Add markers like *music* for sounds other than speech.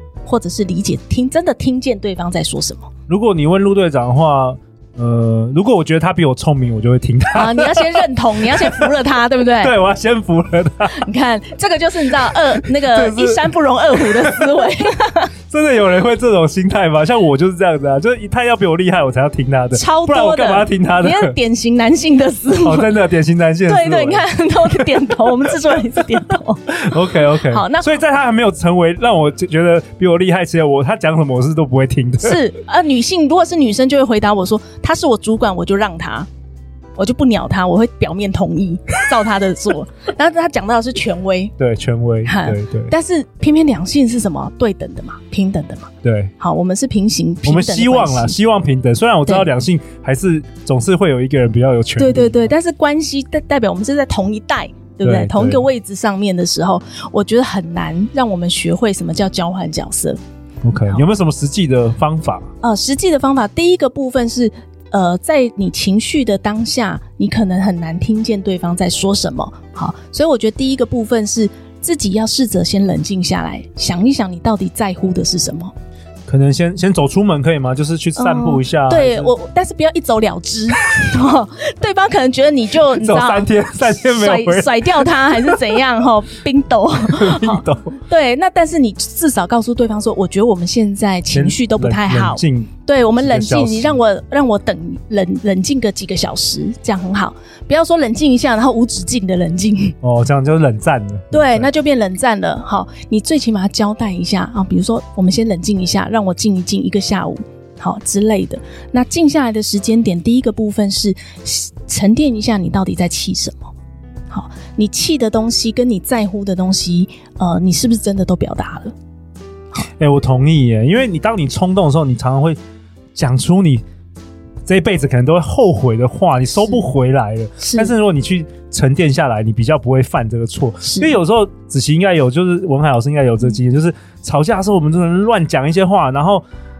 或者是理解听真的听见对方在 *laughs* 说什么如果你问陆队长的话，呃，如果我觉得他比我聪明，我就会听他。啊？你要先认同，你要先服了他，对不对？对，我要先服了他。你看，这个就是你知道二那 *laughs* 个这是一山不容二虎的思维。真的有人会这种心态吗？像我就是这样子啊，就是他要比我厉害，我才要听他的，超不多然的，我干嘛要听他的你？看典型男性的思 *laughs* 哦，维。真的典型男性的思对维。对，你看都点头，我们制作人也是点头。 *laughs* ，OK OK。好那所以在他还没有成为让我觉得比我厉害之前，我他讲什么我是都不会听的。是呃，女性如果是女生就会回答我说：“他是我主管，我就让他，我就不鸟他，我会表面同意，照他 *laughs* 的做。”然后他讲到的是权威，对权威，哈对对但是偏偏两性是什么？对等的嘛，平等的嘛。对，好，我们是平行，我平们等的希望关啦，系希望平等。虽然我知道对两性还是总是会有一个人比较有权，对对，对，但是关系代代表我们是在同一代，对不对？对同一对个位置上面的时候，我觉得很难让我们学会什么叫交换角色。 OK，有没有什么实际的方法？呃，实际的方法，第一个部分是，呃，在你情绪的当下，你可能很难听见对方在说什么。好，所以我觉得第一个部分是自己要试着先冷静下来，想一想你到底在乎的是什么。可能先先走出门可以吗？就是去散步一下，啊还嗯对是我，但是不要一走了之。 *laughs* 哦，对方可能觉得你就你知走道三 *laughs* 天，三天没有回甩来，甩掉他还是怎样？哈，冰斗。 *laughs* 运动。对，那但是你至少告诉对方说，我觉得我们现在情绪都不太冷好冷，静对我们冷几静，个小时你让我让我等冷冷静个几个小时，这样很好。不要说冷静一下，然后无止境的冷静，哦，这样就冷战了。对，那就变冷战了。好，你最起码交代一下啊，比如说我们先冷静一下，让我静一静一个下午，好之类的。那静下来的时间点，第一个部分是沉淀一下，你到底在气什么。好，你气的东西跟你在乎的东西，呃，你是不是真的都表达了？哎、我同意耶，因为你当你冲动的时候，你常常会讲出你这一辈子可能都会后悔的话，你收不回来了。是但是如果你去沉淀下来，你比较不会犯这个错。是嗯因为有时候子琪应该有，就是文海老师应该有这经验，就是吵架的时候我们真的乱讲一些话，然后